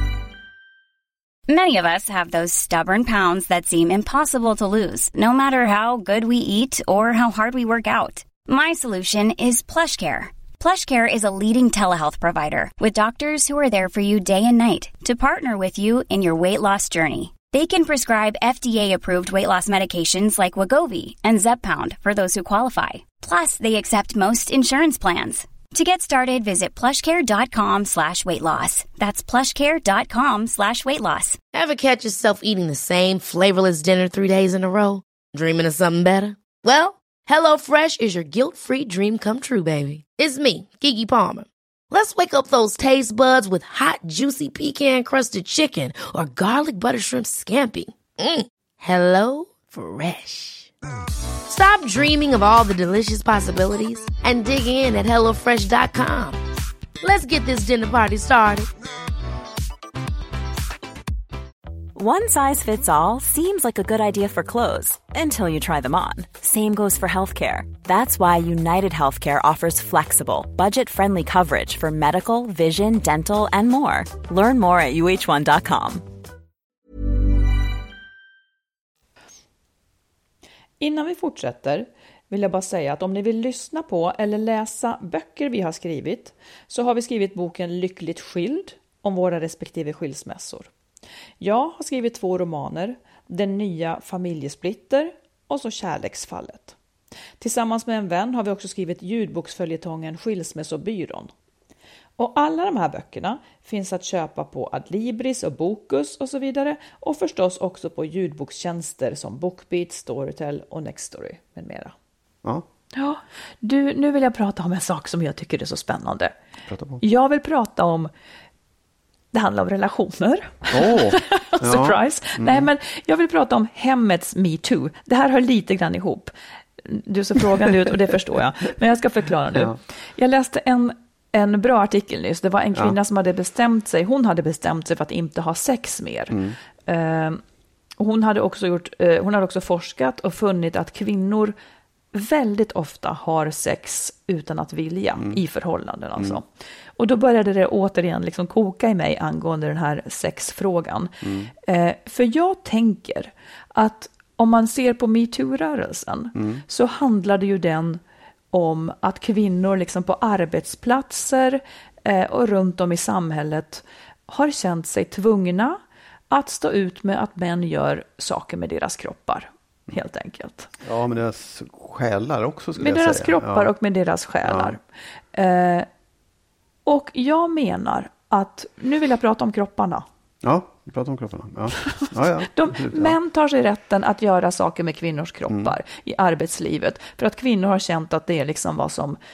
Many of us have those stubborn pounds that seem impossible to lose, no matter how good we eat or how hard we work out. My solution is PlushCare. PlushCare is a leading telehealth provider with doctors who are there for you day and night to partner with you in your weight loss journey. They can prescribe FDA-approved weight loss medications like Wagovi and Zepbound for those who qualify. Plus, they accept most insurance plans. To get started, visit plushcare.com slash weight loss. That's plushcare.com slash weight loss. Ever catch yourself eating the same flavorless dinner three days in a row? Dreaming of something better? Well, HelloFresh is your guilt-free dream come true, baby. It's me, Gigi Palmer. Let's wake up those taste buds with hot, juicy pecan-crusted chicken or garlic butter shrimp scampi. Mm. Hello Fresh. Stop dreaming of all the delicious possibilities and dig in at HelloFresh.com. Let's get this dinner party started. One size fits all seems like a good idea for clothes until you try them on. Same goes for healthcare. That's why United Healthcare offers flexible, budget friendly coverage for medical, vision, dental, and more. Learn more at uh1.com. Innan vi fortsätter vill jag bara säga att om ni vill lyssna på eller läsa böcker vi har skrivit så har vi skrivit boken Lyckligt skild om våra respektive skilsmässor. Jag har skrivit två romaner, Den nya familjesplitter och så Kärleksfallet. Tillsammans med en vän har vi också skrivit ljudboksföljetongen Skilsmässobyrån. Och alla de här böckerna finns att köpa på Adlibris och Bokus och så vidare och förstås också på ljudbokstjänster som Bookbeat, Storytel och Nextory med mera. Ja, Ja, du, nu vill jag prata om en sak som jag tycker är så spännande. prata på. Jag vill prata om, det handlar om relationer. Åh, Surprise! Nej, men jag vill prata om hemmets metoo. Det här hör lite grann ihop. Du ser frågande ut och det förstår jag. Men jag ska förklara nu. Ja. Jag läste en, en bra artikel nyss. Det var en kvinna Ja. som hade bestämt sig. Hon hade bestämt sig för att inte ha sex mer. Eh, och hon, hade också gjort, eh, hon hade också forskat och funnit att kvinnor väldigt ofta har sex utan att vilja i förhållanden. Alltså. Och då började det återigen liksom koka i mig angående den här sexfrågan. Eh, för jag tänker att om man ser på metoo-rörelsen så handlade ju den om att kvinnor liksom på arbetsplatser eh, och runt om i samhället har känt sig tvungna att stå ut med att män gör saker med deras kroppar, helt enkelt. ja, med deras själar också skulle Med jag deras säga. kroppar ja. och med deras själar. Eh, och jag menar att, nu vill jag prata om kropparna. Ja, vi pratar om kropparna. Ja, ja, ja. De, absolut, män tar sig rätten att göra saker med kvinnors kroppar i arbetslivet för att kvinnor har känt att det är liksom vad som